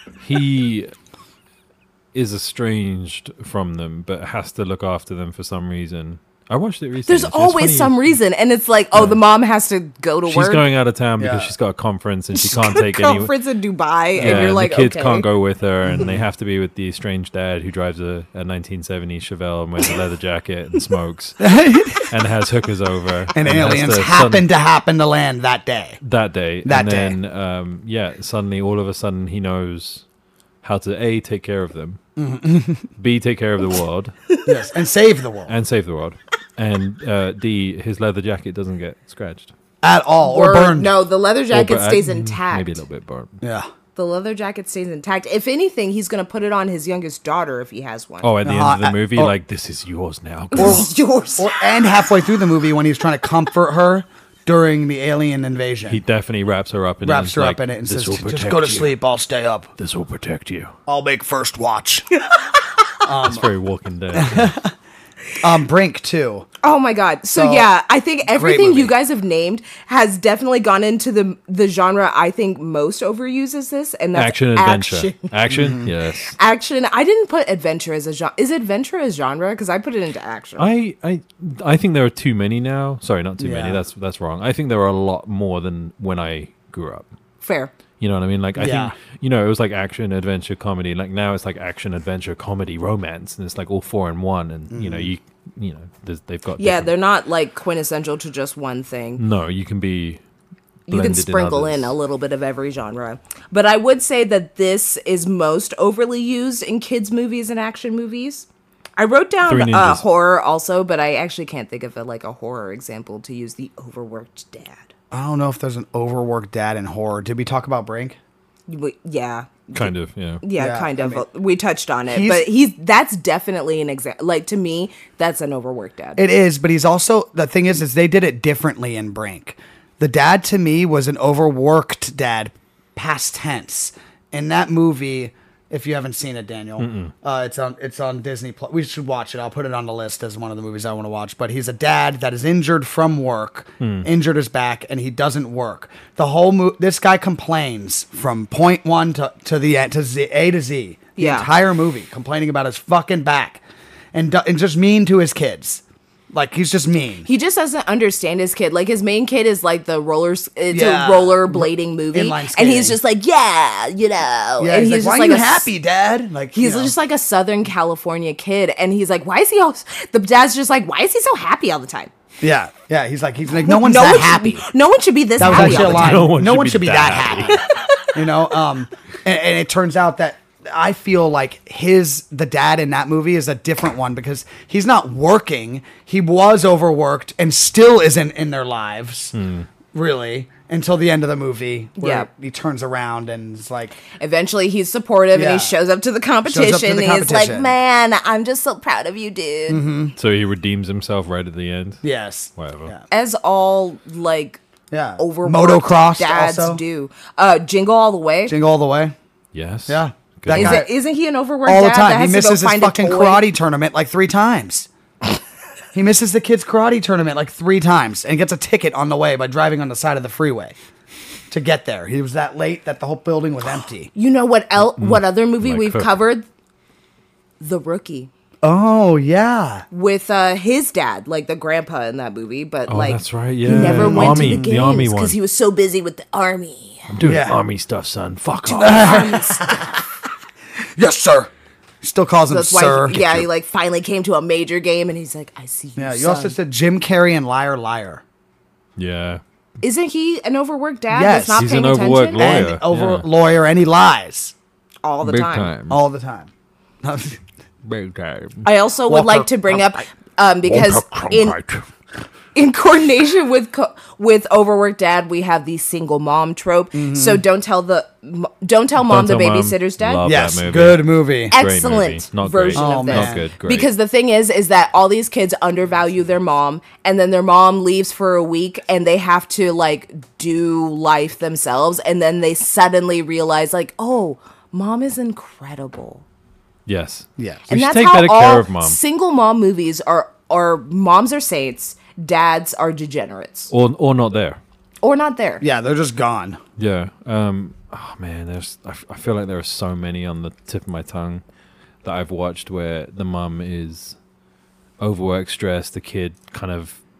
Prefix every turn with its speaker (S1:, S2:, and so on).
S1: He is estranged from them, but has to look after them for some reason. I watched it recently.
S2: there's
S1: so it's
S2: always
S1: funny.
S2: some reason and it's like, Oh, the mom has to go to
S1: She's
S2: work.
S1: going out of town because
S3: Yeah.
S1: she's got a conference and she can't take any.
S2: conference in Dubai,
S1: Yeah,
S2: and you're like,
S1: the kids
S2: okay.
S1: can't go with her, and they have to be with the estranged dad who drives a, a 1970s Chevelle and wears a leather jacket and smokes and has hookers over.
S3: and
S1: has
S3: aliens
S1: to
S3: happened
S1: sudden-
S3: to happen to land that day.
S1: that day.
S3: that
S1: and
S3: day.
S1: then, um, yeah, suddenly, all of a sudden, he knows how to a take care of them,
S3: Mm-hmm.
S1: b take care of the world,
S3: Yes, and save the world
S1: and save the world, and uh, d his leather jacket doesn't get scratched
S3: at all or
S2: Or
S3: burned.
S2: no, the leather
S1: Or
S2: jacket
S1: bur-
S2: stays
S1: uh,
S2: intact.
S1: Maybe a little bit burned.
S3: Yeah.
S2: The leather jacket stays intact. If anything, he's going to put it on his youngest daughter if he has one.
S1: Oh, at the
S3: Uh,
S1: end of the
S3: uh,
S1: movie,
S3: oh.
S1: like this is yours now.
S2: It's yours.
S3: Or and halfway through the movie when he's trying to comfort her during the alien invasion.
S1: he definitely wraps her up and
S3: wraps her
S1: like,
S3: up in it and
S1: this
S3: says,
S1: will
S3: "Just
S1: protect
S3: go to
S1: you.
S3: sleep. I'll stay up.
S1: This will protect you."
S3: I'll make first watch.
S1: That's very Walking Dead.
S3: um, Brink too.
S2: Oh my god. So,
S3: So,
S2: yeah, I think everything
S3: movie.
S2: you guys have named has definitely gone into the the genre I think most overuses this and that's
S1: action adventure.
S2: Action.
S1: Action.
S3: Mm-hmm.
S1: Yes.
S2: Action. I didn't put adventure as a genre. Is adventure a genre? Because I put it into action.
S1: I, I I think there are too many now. Sorry, not too many.
S3: Yeah.
S1: That's that's wrong. I think there are a lot more than when I grew up.
S2: Fair.
S1: You know what I mean? Like I
S3: Yeah.
S1: think you know it was like action, adventure, comedy. Like now it's like action, adventure, comedy, romance, and it's like all four in one. And you know you
S3: Mm-hmm.
S1: you know there's- they've got
S2: Yeah,
S1: different-
S2: they're not like quintessential to just one thing.
S1: no you can be
S2: You can
S1: blended
S2: sprinkle
S1: others.
S2: in a little bit of every genre. But I would say that this is most overly used in kids' movies and action movies. I wrote
S1: Three
S2: down uh,
S1: Ninjas.
S2: horror also, but I actually can't think of a, like a horror example to use the overworked dad.
S3: I don't know if there's an overworked dad in horror. Did we talk about Brink?
S2: We- yeah.
S1: kind of yeah.
S2: Yeah,
S3: Yeah,
S2: kind
S3: I
S2: of.
S3: mean-
S2: we touched on it,
S3: He's-
S2: but he's that's definitely an example. Like to me, that's an overworked dad.
S3: It is, but he's also the thing is is they did it differently in Brink. The dad to me was an overworked dad, past tense. In that movie, if you haven't seen it, Daniel, uh, it's on it's on Disney Plus. We should watch it. I'll put it on the list as one of the movies I want to watch. But he's a dad that is injured from work, injured his back, and he doesn't work. The whole mo- this guy complains from point one to to the end to Z, A to Z. The
S2: Yeah.
S3: entire movie complaining about his fucking back, and do- and just mean to his kids. Like he's just mean.
S2: he just doesn't understand his kid. Like his main kid is like the rollers. It's
S3: Yeah.
S2: a roller blading movie,
S3: Inline
S2: and he's
S3: skating.
S2: just like, yeah, you know.
S3: yeah,
S2: and
S3: he's, like,
S2: just
S3: why are you
S2: a s-
S3: happy, Dad? Like
S2: He's just like a Southern California kid, and he's like, why is he? All, the dad's just like, why is he so happy all the time?
S3: yeah, yeah. He's like he's like no one's
S2: no
S3: that
S2: one
S3: happy.
S2: Should, no one should be this
S3: That was
S2: happy all
S3: actually
S2: the
S3: a
S2: time.
S3: line. No one,
S1: should
S3: should be that happy. you know, um, and, and it turns out that I feel like his the dad in that movie is a different one because he's not working. He was overworked and still isn't in their lives really until the end of the movie where
S2: Yeah.
S3: he turns around and is like,
S2: Eventually, he's supportive, and
S3: Yeah.
S2: he shows up to the competition.
S3: Shows up to the
S2: and he's like,
S3: competition. Mm-hmm.
S2: man, I'm just so proud of you, dude.
S1: So he redeems himself right at the end.
S3: yes,
S1: Whatever.
S3: Yeah.
S2: As all like
S3: Yeah.
S2: over
S3: Motocross
S2: dads
S3: also.
S2: do. Uh, jingle all the way.
S3: Jingle all the way.
S1: Yes.
S3: Yeah.
S1: Good
S3: That
S1: one.
S2: Is
S3: guy-
S2: it, isn't he an overworked
S3: all the
S2: dad that
S3: time. He
S2: has
S3: misses
S2: to
S3: his
S2: go find a
S3: fucking
S2: toy?
S3: karate tournament like three times. he misses the kids' karate tournament like three times and gets a ticket on the way by driving on the side of the freeway to get there. He was that late that the whole building was empty.
S2: You know what el-
S3: Mm-hmm.
S2: What other movie
S1: Like
S2: we've
S1: Cook.
S2: covered? The Rookie
S3: Oh yeah,
S2: with uh, his dad, like the grandpa in that movie, but
S1: Oh,
S2: like
S1: that's right. Yeah.
S2: he never went
S1: army,
S2: to the games
S1: army one.
S2: because he was so busy with the army.
S1: I'm doing
S3: Yeah.
S1: army stuff, son. Fuck off.
S3: yes sir. Still calls him
S2: That's
S3: sir.
S2: why, he, yeah, he like finally came to a major game, and he's like, "I see you."
S3: yeah. You
S2: son.
S3: also said Jim Carrey and liar liar.
S1: yeah.
S2: isn't he an overworked dad?
S3: Yes.
S2: that's not
S1: He's
S2: paying
S1: an overworked
S2: attention
S1: lawyer.
S3: And
S1: yeah.
S3: over lawyer and he lies
S2: all the
S1: Big
S2: time.
S1: time.
S3: all the time.
S1: Big time.
S2: I also
S3: Walker
S2: would like to bring up um, because in in coordination with co- with overworked dad, we have the single mom trope. So don't tell the m- don't tell mom
S1: Mm-hmm. Don't
S2: the
S1: tell mom.
S2: babysitter's dad.
S1: Love
S3: yes,
S1: movie.
S3: good movie.
S1: movie.
S2: Excellent
S1: Not great.
S2: version
S3: Oh,
S2: of this.
S3: man. Not
S1: good, great.
S2: Because the thing is, is that all these kids undervalue their mom, and then their mom leaves for a week, and they have to like do life themselves, and then they suddenly realize, like, oh, mom is incredible.
S1: Yes.
S3: Yes. And
S1: We should take better care of mom.
S2: single mom movies are are moms are saints, dads are degenerates,
S1: Or, or not there.
S2: or not there.
S3: yeah, they're just gone.
S1: Yeah. Um. Oh man, there's. I, f- I feel like there are so many on the tip of my tongue that I've watched where the mum is overworked, stressed. The kid kind of,